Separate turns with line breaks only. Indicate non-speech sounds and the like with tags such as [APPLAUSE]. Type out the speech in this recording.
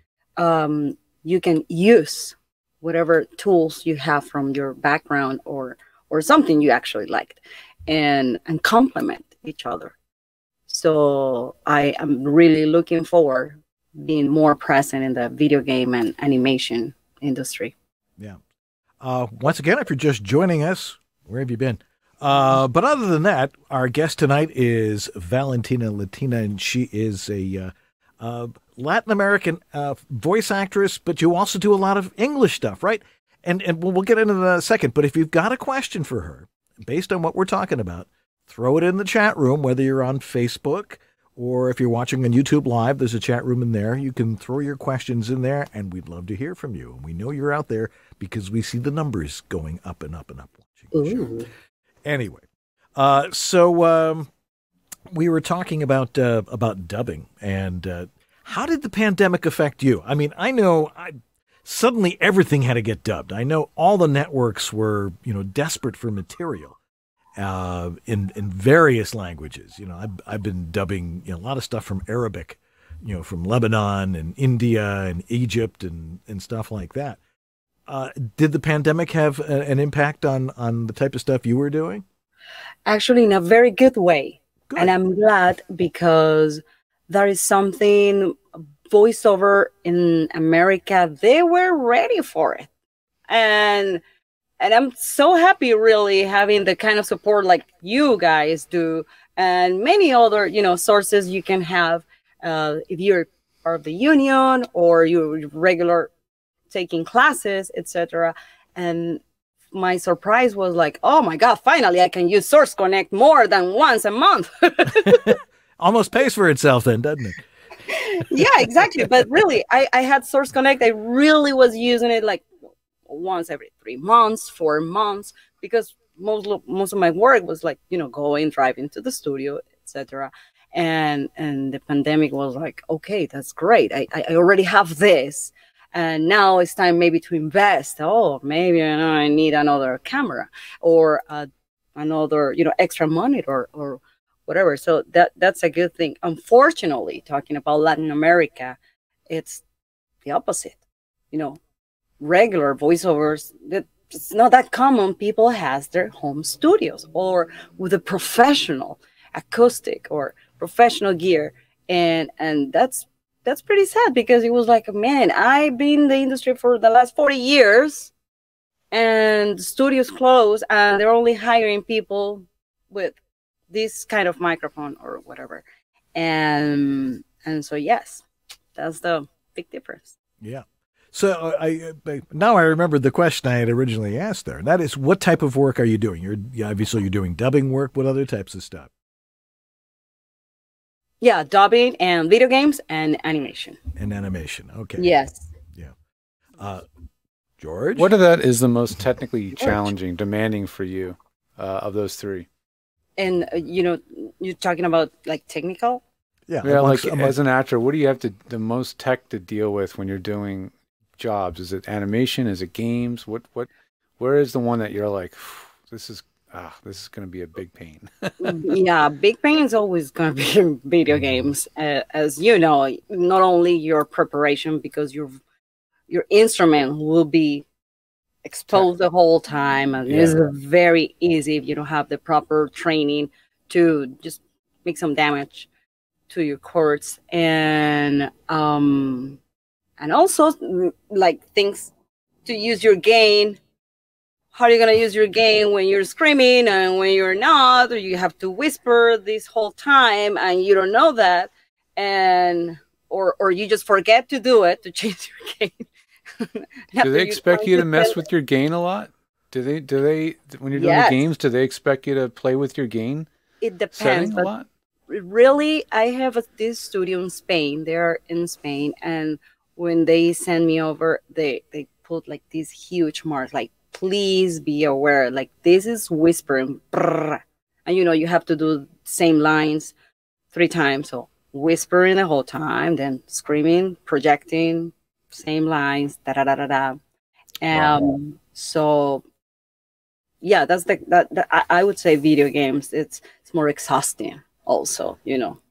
um, you can use whatever tools you have from your background or or something you actually liked and and complement each other so i am really looking forward being more present in the video game and animation industry.
Yeah. Uh, once again, if you're just joining us, where have you been? Uh, but other than that, our guest tonight is Valentina Latyna, and she is a uh, uh, Latin American uh, voice actress, but you also do a lot of English stuff, right? And and we'll, get into that in a second. But if you've got a question for her, based on what we're talking about, throw it in the chat room, whether you're on Facebook or if you're watching on YouTube Live, there's a chat room in there. You can throw your questions in there, and we'd love to hear from you. And we know you're out there because we see the numbers going up and up and up.
Ooh.
Anyway, uh, so um, we were talking about uh, about dubbing and uh, how did the pandemic affect you? I mean, I know I, suddenly everything had to get dubbed. I know all the networks were you know desperate for material uh, in in various languages. You know, I've I've been dubbing you know a lot of stuff from Arabic, you know, from Lebanon and India and Egypt and and stuff like that. Uh, did the pandemic have a, an impact on on the type of stuff you were doing?
Actually, in a very good way.
Good.
And I'm glad because there is something voiceover in America, they were ready for it. And and I'm so happy really having the kind of support like you guys do and many other, you know, sources you can have uh, if you're part of the union or you're regular taking classes, etc. And my surprise was like, oh my god, finally I can use Source Connect more than once a month. [LAUGHS]
Almost pays for itself then, doesn't it?
yeah, exactly. But really, I, I had Source Connect. I really was using it like once every three months, four months, because most most of my work was like you know going, driving to the studio, etc. And and the pandemic was like, okay, that's great. I I already have this, and now it's time maybe to invest. Oh, maybe you know, I need another camera or uh, another you know extra monitor or whatever. So that that's a good thing. Unfortunately, talking about Latin America, it's the opposite. You know, regular voiceovers that it's not that common. People has their home studios or with a professional acoustic or professional gear, and and that's that's pretty sad because it was like, man, I've been in the industry for the last forty years, and studios closed, and they're only hiring people with this kind of microphone or whatever. And and so yes, that's the big difference.
Yeah. So uh, I, I now I remember the question I had originally asked there. That is, what type of work are you doing? You're obviously you're doing dubbing work. What other types of stuff?
Yeah, dubbing and video games and animation.
And animation. Okay.
Yes. Yeah.
Uh, George.
What of that is the most technically challenging, demanding for you uh, of those three?
And uh, you know, you're talking about like technical.
Yeah.
Yeah,
amongst-
like
amongst-
as an actor, what do you have to the most tech to deal with when you're doing jobs? Is it animation? Is it games? What what? Where is the one that you're like, this is ah, this is going to be a big pain?
yeah, big pain is always going to be in video games, uh, as you know. Not only your preparation because your your instrument will be exposed the whole time, and it's very easy if you don't have the proper training to just make some damage to your cords and um and also mm, like things to use your gain how are you going to use your gain when you're screaming and when you're not or you have to whisper this whole time and you don't know that and or or you just forget to do it to [LAUGHS] change your gain [LAUGHS]
do they expect you to mess with your gain a lot? Do they? Do they? When you're doing
Yes.
the games, do they expect you to play with your gain
it depends
a lot?
really i have a, this studio in spain they're in spain and when they send me over they they put like these huge marks like please be aware like this is whispering brrr. and you know you have to do same lines three times so whispering the whole time then screaming projecting same lines da da da da da um so yeah that's the that, that I, I would say video games it's it's more exhausting also you know